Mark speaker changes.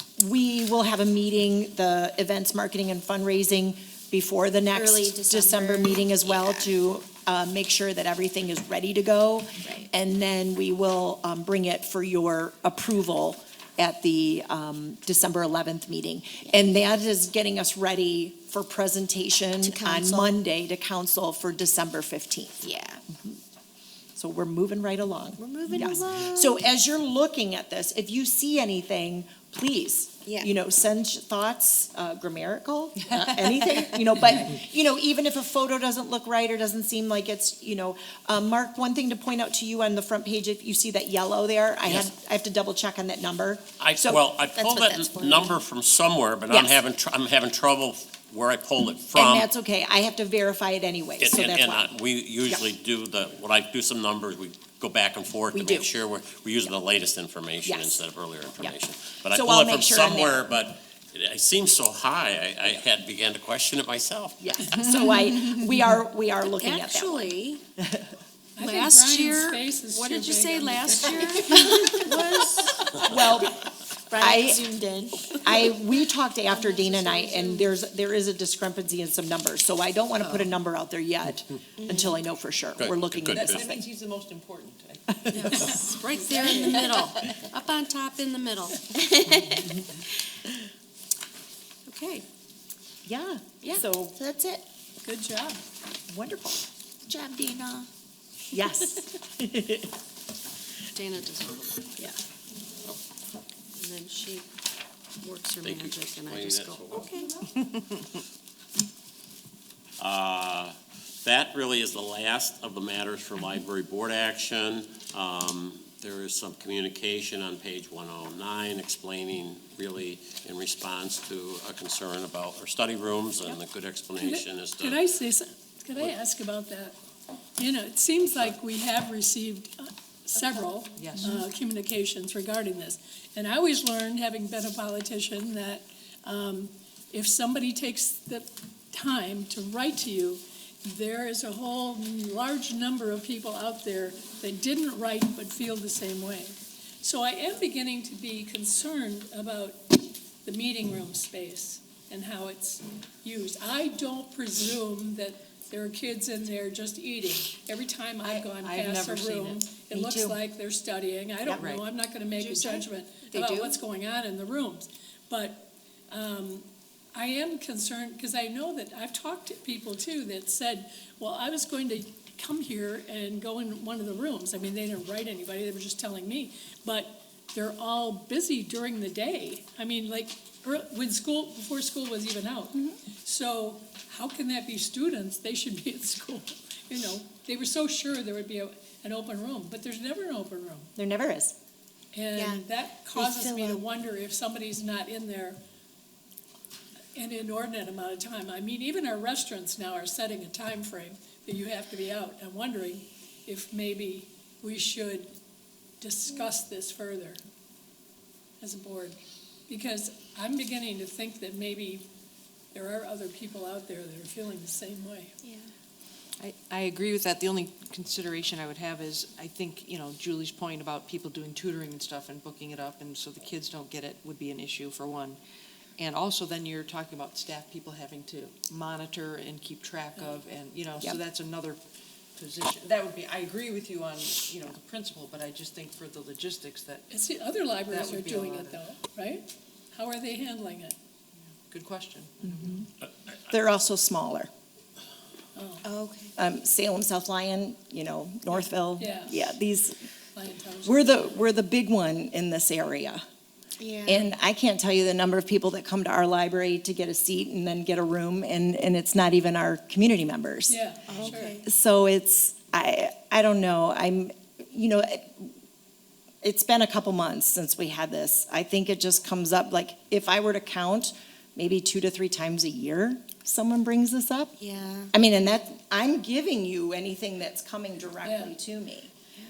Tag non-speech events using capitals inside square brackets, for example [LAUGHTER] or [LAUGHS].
Speaker 1: We will have a meeting, the events, marketing, and fundraising before the
Speaker 2: Early
Speaker 1: next
Speaker 2: December.
Speaker 1: December meeting as well
Speaker 2: Yeah.
Speaker 1: to uh, make sure that everything is ready to go.
Speaker 2: Right.
Speaker 1: And then we will um, bring it for your approval at the um, December 11th meeting. And that is getting us ready for presentation
Speaker 2: To
Speaker 1: on
Speaker 2: council.
Speaker 1: Monday to council for December 15th.
Speaker 2: Yeah.
Speaker 1: So we're moving right along.
Speaker 2: We're moving
Speaker 1: Yes.
Speaker 2: along.
Speaker 1: So as you're looking at this, if you see anything, please,
Speaker 2: Yeah.
Speaker 1: you know, send thoughts, uh,
Speaker 2: [LAUGHS]
Speaker 1: grammatical, uh, anything, you know, but, you know, even if a photo doesn't look right or doesn't seem like it's, you know, um, Mark, one thing to point out to you on the front page, if you see that yellow there, I had,
Speaker 3: Yes.
Speaker 1: I have to double check on that number.
Speaker 3: I,
Speaker 1: So-
Speaker 3: well, I
Speaker 2: That's
Speaker 3: pulled
Speaker 2: what that's for.
Speaker 3: that number from somewhere, but I'm
Speaker 1: Yes.
Speaker 3: having, tr- I'm having trouble where I pulled it from.
Speaker 1: And that's okay, I have to verify it anyway,
Speaker 3: And-
Speaker 1: so
Speaker 3: and-
Speaker 1: that's
Speaker 3: and, uh,
Speaker 1: why.
Speaker 3: We usually do the, when I do some numbers, we go back and forth
Speaker 1: We
Speaker 3: to
Speaker 1: do.
Speaker 3: make sure we're, we're using the latest information
Speaker 1: Yes.
Speaker 3: instead of earlier information. But I
Speaker 1: So
Speaker 3: pulled
Speaker 1: I'll
Speaker 3: it
Speaker 1: make
Speaker 3: from
Speaker 1: sure on that.
Speaker 3: somewhere, but it it seems so high, I, I had, began to question it myself.
Speaker 2: [LAUGHS]
Speaker 1: Yes, so I, we are, we are looking at that one.
Speaker 4: Actually,
Speaker 5: I think
Speaker 4: last
Speaker 5: Brian's
Speaker 4: year,
Speaker 5: face is
Speaker 4: what
Speaker 5: too
Speaker 4: did you
Speaker 5: big
Speaker 4: say
Speaker 5: on the-
Speaker 4: last year? [LAUGHS]
Speaker 5: [LAUGHS]
Speaker 1: Well,
Speaker 2: Brian
Speaker 1: I-
Speaker 2: zoomed [LAUGHS] in.
Speaker 1: I, we talked after Dana and I, and there's, there is a discrepancy in some numbers, so I don't want to put a number out there yet until I know for sure.
Speaker 3: Oh. Good,
Speaker 1: We're looking
Speaker 3: good,
Speaker 1: into
Speaker 3: good.
Speaker 6: That
Speaker 1: something.
Speaker 6: means he's the most important.
Speaker 4: It's right there in the middle, up on top in
Speaker 2: [LAUGHS]
Speaker 4: the middle. Okay,
Speaker 1: Yeah,
Speaker 4: Yeah.
Speaker 1: so that's it.
Speaker 5: Good job.
Speaker 1: Wonderful.
Speaker 2: Good job, Dana.
Speaker 1: Yes,
Speaker 4: Dana does all the work,
Speaker 1: yeah.
Speaker 4: and then she works her
Speaker 3: Thank you.
Speaker 4: magic, and I
Speaker 3: Explain
Speaker 4: just
Speaker 3: that
Speaker 4: go,
Speaker 3: so well.
Speaker 4: okay.
Speaker 3: Uh, That really is the last of the matters for library board action. Um, There is some communication on page 109 explaining really in response to a concern about our study rooms and the good explanation as
Speaker 5: Can
Speaker 3: to.
Speaker 5: I say, some- can I ask about that? You know, it seems like we have received uh, several
Speaker 6: Yes.
Speaker 5: uh, communications regarding this. And I always learned, having been a politician, that um, if somebody takes the time to write to you, there is a whole large number of people out there that didn't write but feel the same way. So I am beginning to be concerned about the meeting room space and how it's used. I don't presume that there are kids in there just eating. Every time I've gone
Speaker 6: I- I've
Speaker 5: past
Speaker 6: never
Speaker 5: a
Speaker 6: seen
Speaker 5: room,
Speaker 6: it.
Speaker 5: it
Speaker 6: Me
Speaker 5: looks
Speaker 6: too.
Speaker 5: like they're studying. I don't
Speaker 6: Yeah.
Speaker 5: know, I'm not gonna make a judgment
Speaker 6: They
Speaker 5: about
Speaker 6: do?
Speaker 5: what's going on in the rooms. But, um, I am concerned, because I know that, I've talked to people too that said, well, I was going to come here and go in one of the rooms. I mean, they didn't write anybody, they were just telling me. But they're all busy during the day. I mean, like, ear- when school, before school was even out.
Speaker 6: Mm-hmm.
Speaker 5: So how can that be students? They should be at [LAUGHS] school. You know, they were so sure there would be a, an open room, but there's never an open room.
Speaker 1: [LAUGHS] There never is.
Speaker 2: Yeah,
Speaker 5: And that causes
Speaker 2: fill
Speaker 5: me to
Speaker 2: up.
Speaker 5: wonder if somebody's not in there an inordinate amount of time. I mean, even our restaurants now are setting a time frame that you have to be out. I'm wondering if maybe we should discuss this further as a board. Because I'm beginning to think that maybe there are other people out there that are feeling the same way.
Speaker 6: I, I agree with that. The only consideration I would have is, I think, you know, Julie's point about people doing tutoring and stuff and booking it up, and so the kids don't get it would be an issue for one. And also then you're talking about staff people having to monitor and keep track of, and, you know,
Speaker 1: Yeah.
Speaker 6: so that's another position. That would be, I agree with you on, you know, the principle, but I just think for the logistics, that,
Speaker 5: It's the other libraries
Speaker 6: would
Speaker 5: are
Speaker 6: be a
Speaker 5: doing
Speaker 6: lot
Speaker 5: it
Speaker 6: of-
Speaker 5: though, right? How are they handling it?
Speaker 6: good question.
Speaker 1: They're also smaller.
Speaker 2: Okay.
Speaker 1: Um, Salem, South Lyon, you know, Northville.
Speaker 5: Yeah.
Speaker 1: Yeah, these,
Speaker 5: Lion Township?
Speaker 1: we're the, we're the big one in this area.
Speaker 2: Yeah.
Speaker 1: And I can't tell you the number of people that come to our library to get a seat and then get a room, and, and it's not even our community members.
Speaker 5: Yeah, sure.
Speaker 2: Okay.
Speaker 1: so it's I I don't know. I'm you know it, it's been a couple months since we had this. I think it just comes up like if I were to count, maybe two to three times a year someone brings this up.
Speaker 2: Yeah.
Speaker 1: I mean, and that I'm giving you anything that's coming directly to me.